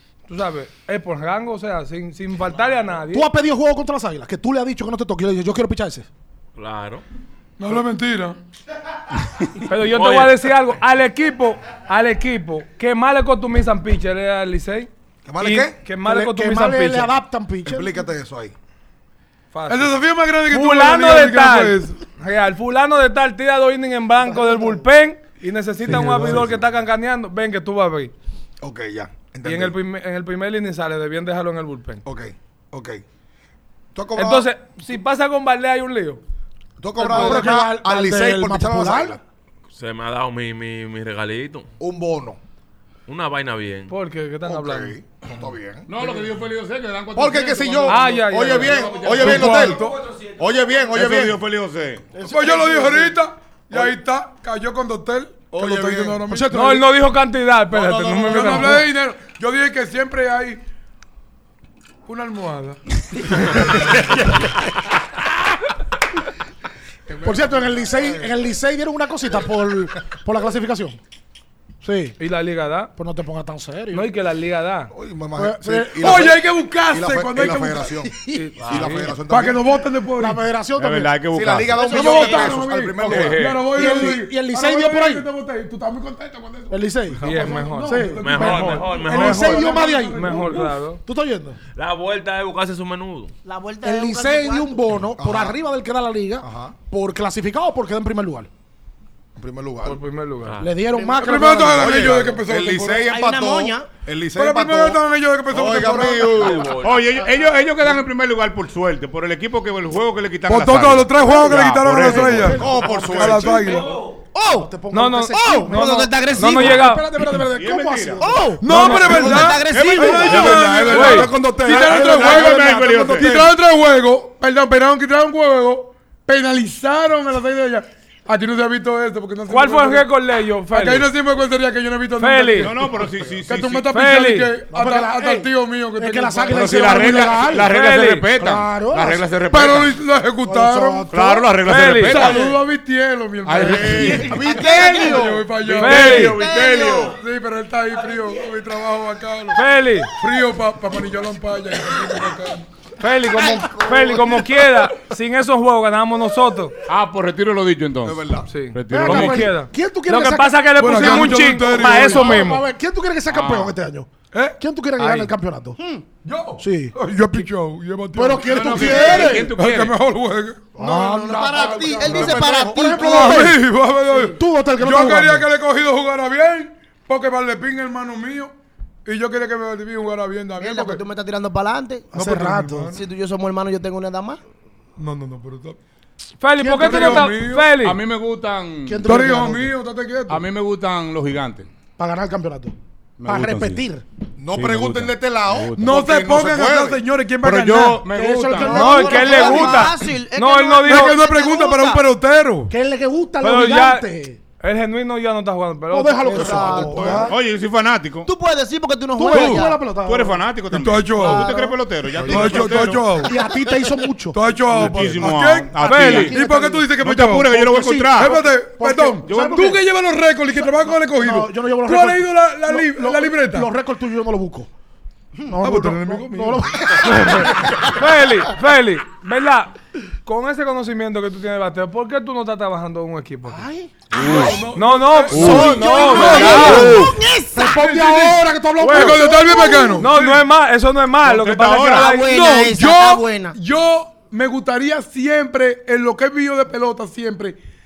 Tú sabes, es por rango, o sea, sin, sin faltarle a nadie. Tú has pedido juego contra las águilas, que tú le has dicho que no te toque. Yo le dije, yo quiero pichar ese. Claro. No no es mentira. Pero yo te voy Oye. a decir algo. Al equipo, al equipo, que más le costumizan pitcher es al Licey. ¿Que más le Y qué? Que más Que le- que más le costumizan le, le pitcher. adaptan pitcher. Explícate eso ahí. Fácil. El desafío más grande que tuvo la Fulano liga de de que no fue tal. eso. Real, fulano de tal tira dos innings en banco del bullpen y necesita un abridor que está cancaneando. Ven que tú vas a ver. Ok, ya. Y Entendí. Oh, en el, primer, en el primer inning sale de bien dejarlo en el bullpen. Ok, ok. ¿Tú has cobrado, Entonces, si pasa con Valdés hay un lío. ¿tú has cobrado Pero de que más al- al al Licey del por pichar a las Popular. águilas? Se me ha dado mi, mi, mi regalito. Un bono. Una vaina bien. Porque, ¿qué están Ok, hablando? no está bien. No, lo que dijo Félix José, que le dan cuatro. Porque que si yo. Ah, ya, ya, oye ya. bien, oye bien, hotel. Oye bien, oye Eso dijo bien. Félix José. Pues yo lo dije ahorita. Y ahí está. Cayó con Dotel. Que Oye, lo bien. estoy diciendo ahora mismo. No, él no dijo cantidad, espérate. No, no, no, no me Yo no metas. hablé de dinero. Yo dije que siempre hay una almohada. Por cierto, en el Licey, Eh. en el Licey dieron una cosita por, por la clasificación. Sí. Y la liga da. Pues no te pongas tan serio. No, y que la liga da. Oh, Oye, mamá, sí, Oye, y la Oye, fe- hay que y la fe- buscarse y cuando hay la que federación. buscarse. Y la federación Para que también. nos voten después. La federación La también. verdad hay que Si la buscar. liga da un Eso millón de votaron, pesos amigo. al primer lugar. Yo no voy Y a el- decir. y el Licey Ahora dio voy a por decir ahí. que te voté. Tú estás muy contento con eso. El Licey. Sí, es mejor. Sí. Mejor, mejor, El mejor. Licey dio más de ahí. Mejor, claro. ¿Tú estás oyendo? La vuelta es buscarse su menudo. La vuelta de El un Licey casi dio un bono por Ajá. arriba del que da la liga, Ajá. por clasificado o por quedar en primer lugar. En primer lugar. Por primer lugar. Ah. Le dieron más que Primero estaban Oye, ellos de que empezó el la temporada. Licey Hay una empató. moña. El Licey Pero primero empató. estaban ellos de que empezó la Oiga, temporada. amigo. Oye, ellos, ellos, ellos quedan en primer lugar por suerte, por el equipo que el juego que le quitaron. Por a las todos los Águilas. tres juegos que le Ya, quitaron a por las eso, estrellas. Oh, por A las suerte. águilas. ¡Oh! Te pongo No, no, ante ese oh, equipo. no, no, tú estás agresivo. no, no llega. Espérate, espérate, espérate. Y es ¿Cómo mentira. así? ¡Oh! No, pero es Está verdad. agresivo. Es verdad, es verdad. Güey. Yo con dos telas. Quitaron Quitaron otro tres juego, juegos, Michael, y otro Quitaron tres juegos. Perdón, perdón, quitaron un juego. Penalizaron a las águilas de allá. A ti no se ha visto esto porque no se ¿Cuál fue el puede- récord de ellos, Acá hay Félix? una sinvergüencería que yo no he visto nunca. Félix. No, no, pero sí, sí, Que sí, tú sí. me estás Félix. pichando y que No, porque hasta la- hasta el ey, tío mío que es te- que las águilas Pero si se las van reglas ilegal. las reglas se Félix. respetan. Claro. Las reglas se Pero respetan. lo, lo ejecutaron. Claro, las reglas se Félix. respetan. Saludo a Vitielo, mi hermano. Ay, Yo voy Vitelio. para allá. Félix. Vitelio. Sí, pero él está ahí frío. Mi trabajo bacano. Félix. Frío para pa Manillo Lampaya. que también es bacano. Félix, como, Félix, como quiera, sin esos juegos ganamos nosotros. Ah, pues retiro lo dicho entonces. Es verdad. Sí. Retiro lo Venga, Como dicho. güey. quiera. ¿Quién tú quieres Lo que que saque- pasa es que le Bueno, pusimos acá un mucho ching criterio, para güey. eso Vamos mismo. a ver, ¿quién tú quieres que sea campeón este año? ¿Eh? ¿Quién tú quieres que gane el campeonato? ¿Yo? Sí. Yo he pichado. Yo he batido. Pero ¿quién tú No, quieres? ¿Quién tú El que quieres? mejor juegue. Para ti. Él dice para ti. Por ejemplo, A Dotel. mí, va a ver. Tú, Dotel, que no Yo estás quería jugando. que el escogido jugara bien. Porque Valdepín es hermano mío. Y yo quería que Valdepín jugara bien también. Mierda, pues tú Porque... me estás tirando para adelante. Hace rato. Si tú y yo somos hermanos, yo tengo una edad más. No, no, no, pero está. Félix, ¿por qué ¿Quién tú tú no estás? crees, mío? A mí Félix, me gustan. ¿Quién tú Tú eres quieres hijo que gane? mío, estate quieto. A mí me gustan los gigantes. Para ganar el campeonato. Me Para gustan, sí. repetir. No Sí, me pregunten gusta. de este Me lado. gusta. No porque se pongan a puede. hablar, señores, quién va a Pero ganar. yo me Que eso es lo que gusta. no- no, el que él le Es gusta. fácil, es No, que él no- no Es que no dijo. es pregunta para un pelotero. ¿Qué es lo que gusta a Pero los ya- gigantes? El genuino ya no está jugando pelota. No, déjalo que Exacto. salga. ¿verdad? Oye, yo soy fanático. Tú puedes decir porque tú no Tú juegas. eres ya. la pelota. Tú eres fanático también. has hecho ¿Tú algo. te crees pelotero? Ya Tú has hecho- tú has hecho algo. Y a ti te hizo mucho. ¿Tú has hecho algo? Muchísimo ¿A quién? a- a ¿A quién? ti. ¿Y por qué tú dices que No te Pichón? apures que yo lo voy a Porque sí. encontrar. Espérate, Porque- perdón. ¿sabes por Tú qué? que llevas los récords y que trabajas con el escogido. No, yo no llevo los ¿Tú récords. has leído la, la, li- Lo- lo- la libreta? Los récords tuyos yo no los busco. No, Ah, pues tú eres no, enemigo mío. no, no, Feli, Feli, ¿verdad? Con ese conocimiento que tú tienes de bateo, ¿por qué tú no estás trabajando en un equipo? aquí? No, no, no, Oh, no, ¿verdad? Responde ahora que tú hablas Bueno, cuando está el bien bacano. no, no es más, eso no es más. Lo que pasa es que ahora. ahora Está hay- buena no, esa, yo, está buena. yo me gustaría siempre, en lo que he vivido de pelota, siempre,